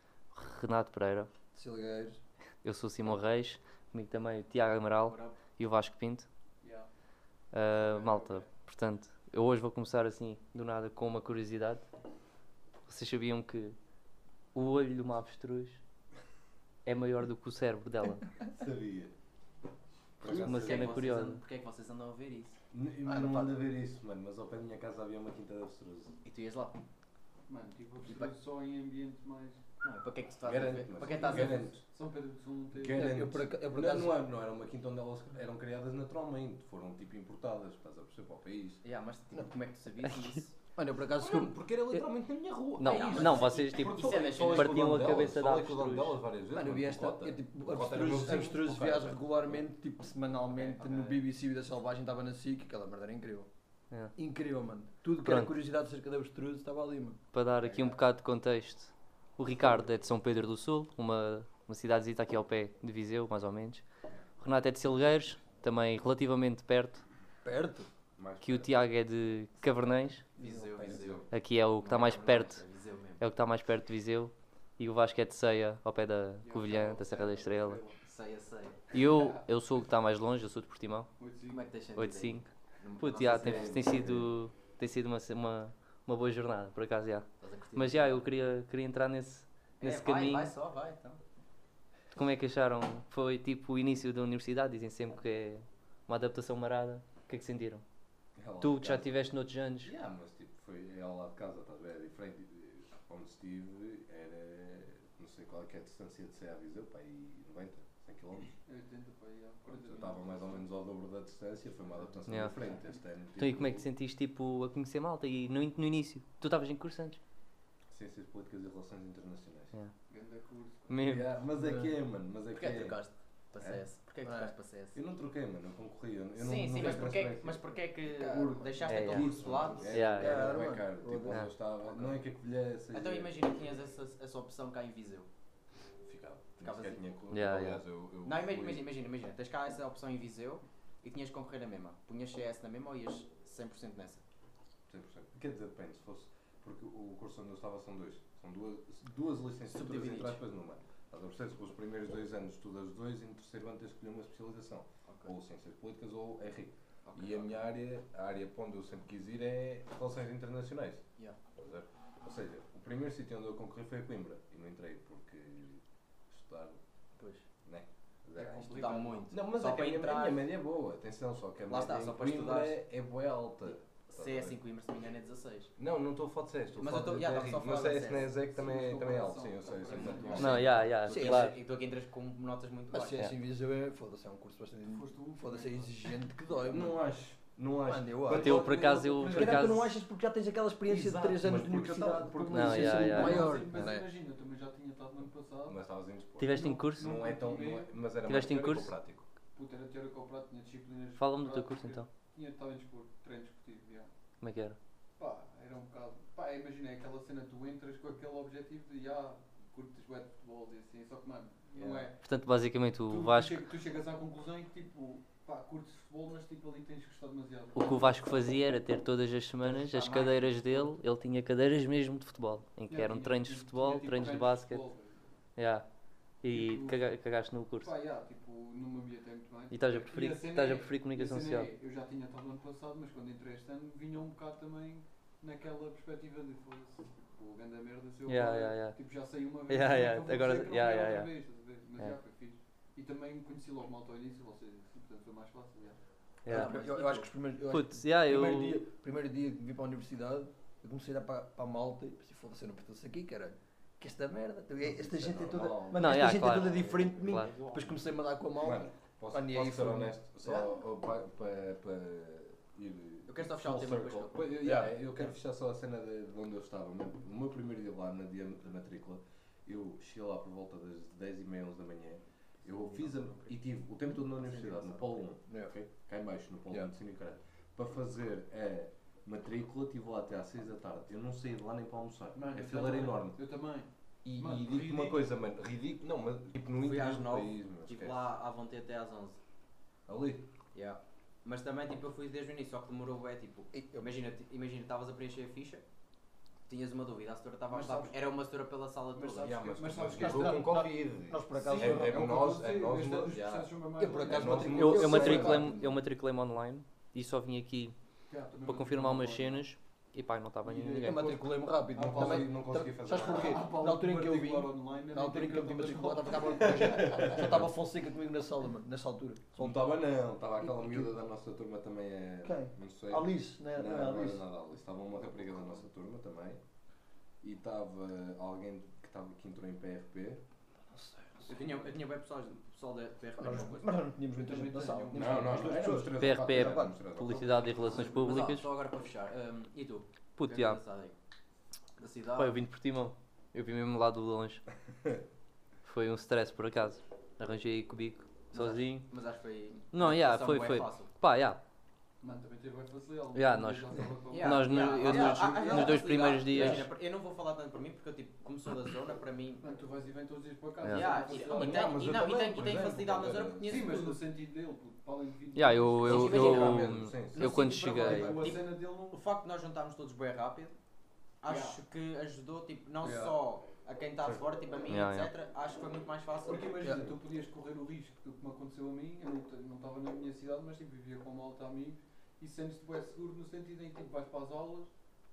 Renato Pereira, Silgueiros. eu sou o Simão Reis, comigo também o Tiago Amaral e o Vasco Pinto. Yeah. Uh, malta, portanto, eu hoje vou começar assim, do nada, com uma curiosidade. Vocês sabiam que o olho de uma avestruz é maior do que o cérebro dela? Sabia. Por Uma acaso Uma sabia. cena curiosa. Porquê é que vocês andam a ver isso? N- eu Ah, não não ando a ver isso, mano, mas ao pé da minha casa havia uma quinta de avestruz. E tu ias lá? Mano, tipo, E pá- absurdo só em ambientes mais. Não, para que Tá é que tu estás a Garanto, ver? mas Para que estás a ver? garanto. São Pedro do Sul não teve. Garanto. eu por aca- eu por não, acaso- não, era, não era uma quinta onde elas eram criadas naturalmente, foram tipo importadas, estás a perceber, para o país. Yeah, mas tipo, como é que tu sabias isso? Olha, por acaso Não, porque era literalmente na minha rua. Não, É isso. não, vocês tipo Porque Isso é falei- das falei cenas- com o partiam dono a delas, cabeça da falei com o dono avestruz. delas várias vezes. Mano, eu com vi o esta. Cota. Eu, O é tipo, Cota era meu avestruz, vizinho, avestruz o Cota. viajo regularmente, tipo, semanalmente Ok, no ok. BBC da Selvagem, estava na SIC, aquela merda era incrível. É. Incrível, mano. Tudo que era Pronto. curiosidade acerca da avestruz estava ali, mano. Para dar aqui É. um bocado de contexto, o Ricardo é de São Pedro do Sul, uma, uma cidadezita aqui ao pé de Viseu, mais ou menos. O Renato é de Silgueiros, também relativamente perto. Perto? Mais Que o perto. Tiago é de Cavernães, Viseu, Viseu. aqui é o que está mais perto, Viseu mesmo. é o que está mais perto de Viseu. E o Vasco é de Ceia, ao pé da Covilhã, da Serra da Estrela. Sei, sei. E eu, eu sou o que está mais longe, eu sou de Portimão, Como é que deixa 8.5. Putz, já, é- tem, tem sido, tem sido uma, se- uma, uma boa jornada, por acaso, já. Mas já, eu queria, queria entrar nesse, nesse caminho. É, Vai, vai só, vai então. Como é que acharam? Foi tipo o início da universidade, dizem sempre que é uma adaptação marada. O que é que sentiram? É lá Tu de já casa. estiveste noutros anos. Yeah, mas tipo, foi é ao lado de casa, estás a ver? É diferente. E, Onde estive era, não sei qual é que é a distância de Ceia a Viseu, pá, aí 90, 100 km. É, 80 para aí, há Pronto, 40 eu estava mais ou menos ao dobro da distância, foi uma adaptação Yeah. diferente este ano. Então e como é que te tipo, sentiste tipo, a conhecer malta? E no, in- no início? Tu estavas em curso antes? Ciências Políticas e Relações Internacionais. Yeah. Ganda curso. Mesmo. Yeah, mas é que é, mano, mas é que Porquê é que é. trocaste para CS? Porquê é que É. trocaste para CS? Eu não troquei, mano, eu concorri. Eu, eu não, Sim, não sim, dei mas porquê, é que- transferência. mas porquê é que Cara, deixaste é, então é. curso de lado? É, Yeah, é, yeah. é, é Mano, caro. Tipo, onde yeah. eu estava, não é que a colher seja... Então imagina que tinhas essa, essa opção cá em Viseu. Ficava, nem Ficava sequer assim. tinha cor. Yeah, Aliás, eu- eu Não, imagina, fui- imagina, imagina, imagina. Tens cá essa opção em Viseu e tinhas que concorrer na mesma. Punhas CS na mesma ou ias 100% nessa? 100%. Quer dizer, depende, se fosse. Porque o curso onde eu estava são dois. São duas, duas licenciaturas Subdivididos. entre aspas numa. Estás a perceber? Os primeiros dois anos estudas dois e no terceiro ano tens de escolher uma especialização. Ou ciências políticas ou RI. e a minha área, a área para onde eu sempre quis ir é relações internacionais. Yeah. Estás a ver? Ou seja, o primeiro sítio onde eu concorri foi a Coimbra. E não entrei porque estudar, Pois. né? Mas É era complicado. isto. Estudar muito. Não, mas Só é que para a minha, entrar. a minha média é boa. Atenção, só que a Lá média está, em só para Coimbra estudares. é, é boa alta. Estás a ver? CS em Coimbra, se não me engano, é 16. Não, não estou a falar de CS, estou Mas a eu falar estou- de já, TRI. estava só a Mas falar de CS, né, CS. Zé, que também, Sim, também é alto, sim, sim, eu sei, eu sim, sei. sim. muito bem. Não, já, Tu já, aqui Ah, claro. entras- E tu aqui entras com notas muito A Ah, baixas. ciência em Viseu é, foda-se, é um curso bastante. Foste o Foda-se, é último. exigente que dói, mano. Não acho, não acho. Mano, eu acho. Mas Eu, pode- por acaso, eu- mas Se por calhar tu acaso- não achas porque já tens aquela experiência de Exato, 3 anos mas de porque eu tava- universidade, porque porque não, uma exigência já, muito já, já. maior. Mas não é? imagina, também já tinha estado no ano passado. Mas estavas em desporto. Tiveste em curso? Não é tão. Não é, mas era Tiveste em mais teórico curso? ou prático. Puta, era teórico ao prato, tinha disciplinas. Fala-me do teu práticas. curso então. Tinha estado em desporto, treino desportivo, já. Como é que era? Pá, era um bocado. Pá, imagina, é aquela cena, tu entras com aquele objetivo de, ah, curtes bué de futebol e assim, só que, mano, não Yeah. é. Portanto, basicamente Tu- o tu Vasco, che- Tu, chegas à conclusão e que tipo, pá, curtes futebol, mas tipo ali tens que gostar demasiado. o que o Vasco fazia era ter todas as semanas as cadeiras dele, ele tinha cadeiras mesmo de futebol, em que Ah, Yeah, eram tinha- treinos de tinha- futebol, tinha, tipo, treinos de treinos basquete. futebol, velho. já. E Tipo- caga- cagaste no curso. Pá, yeah, tipo, num ambiente é muito bem. E estás a E preferir, cena estás é- a preferir comunicação e a cena social. é, eu já tinha estado no ano passado, mas quando entrei este ano vinha um bocado também naquela perspectiva de foda-se, tipo, o grande merda se eu Yeah, agora, yeah, yeah. tipo já saí uma Yeah, vez, como é que yeah, eu vou agora- dizer que não yeah, quero yeah, outra vez, estás a ver? mas Yeah. já foi fixe. E também conheci logo malta ao início, vocês, assim, portanto foi mais fácil. yeah. Yeah. Eu- Eu eu acho que os primeiros. eu acho Putz, yeah, Ah, eu. Primeiro dia, primeiro dia que vim para a universidade, eu comecei a olhar para, para a malta e pensei, foda-se, eu não pertenço aqui, caralho. Que esta merda, tu- esta isso é gente é toda. normal. Mano, Não, esta yeah, gente claro. é toda diferente de mim. Claro. Depois comecei a mandar com a Mano, malta. posso, Mano, e posso aí ser foi- honesto? Só Yeah. para. ir. Eu quero só fechar o full tema circle. depois que Pois, eu- yeah, Yeah. Eu quero fechar só a cena de, de onde eu estava. O meu- O meu primeiro dia lá na dia da matrícula, eu cheguei lá por volta das 10h30, 11 da manhã. Eu fiz a, e tive o tempo todo na universidade, no Polo 1. Yeah. ok? Cá em baixo, no Polo Yeah. 1 de Cine Para fazer a matrícula, estive lá até às 6 da tarde. Eu não saí de lá nem para almoçar. Mano, a eu fila era também- É enorme. Eu também. E, Mano, e digo-te uma ridículo. coisa, mano, ridículo. Não, mas tipo no Fui interior às do 9, país, meu, estive esquece. lá à vontade até às 11. Ali. Yeah. Mas também, tipo, eu fui desde o início, só que demorou bem, tipo, imagina, ti- imagina, estavas a preencher a ficha, tinhas uma dúvida, a setora estava a Mas ajudar, sabes- era uma setora pela sala Mas toda. sabes Yeah, que- mas mas tu- mas sabes que estou nós- com Covid. Nós por acaso. É- é- eu- o que eu nós- sei, é nós mas uma- todos os yeah. processos são bem mais- Eu, por acaso, Nós- matriculei- Eu, Eu eu sei, matriculei-me mano. eu matriculei-me online e só vim aqui Yeah, também para não- confirmar não- umas cenas e pá, não estava E nem daí- ninguém. Eu matriculei-me rápido. Ah, não pá, também- não consegui fazer Sabes nada. porquê? Ah, pá, Na altura em que eu vim. particular online, Na altura em que eu me cartão da matricular, escola. estava cá para Só estava a Fonseca comigo na sala, mano, nessa altura. Só Não um estava não, estava aquela miúda da nossa turma também é. Quem? Não sei. Alice, né? Não, Não, é não era Alice. nada Alice. Estava uma rapariga da nossa turma também. E estava alguém que, estava, que entrou em PRP. Eu tinha, eu tinha bem pessoal, pessoal da PRP, Nós- alguma coisa. Mas nós não tínhamos muita Eu gente na também sala. tenho. tínhamos Não, não, é duas não. pessoas. Éramos três ou PRP, quatro, éramos três ou quatro. Publicidade e Relações Públicas. Mas, ó, só agora para fechar, hum, e tu? Puto, O que é que já. pensas aí? Da cidade? Pá, eu vim de Portimão. Eu vim mesmo lá do longe. Foi um stress, por acaso. Arranjei cubico, sozinho. Mas acho que foi... Não, yeah, situação foi- bué foi. fácil. Pá, já. Mano, também teve bem facilidade. Yeah, Não nós- tens noção da- Yeah, Nós no- eu yeah, yeah, nos- ah, ah, nos ah, dois facilidade. primeiros dias- Imagina, Eu não vou falar tanto para mim, porque eu, tipo, como sou da zona, para mim... Mano, tu vais e vem todos os dias para casa. Yeah, não e- é e facilidade. tem- Yeah, mas e eu não, e também, tem- por e tem exemplo, facilidade na zona porque Sim, conheço mas no tudo. sentido dele, puto, para além de vídeo. Já, eu, Sim, eu, sim, eu, sim, sim. eu quando Sim, sim, para cheguei. lá, A Tipo- cena dele não. O facto de nós juntarmos todos bem rápido, acho que ajudou, tipo, não Yeah. só a quem está de fora, tipo a mim, Yeah, etc. Acho que foi muito mais fácil. Porque imagina, Yeah. tu podias correr o risco do que me aconteceu a mim, eu não te- não estava na minha cidade, mas tipo, vivia com malta amigos e sentes-te bem seguro no sentido em que tipo, vais para as aulas,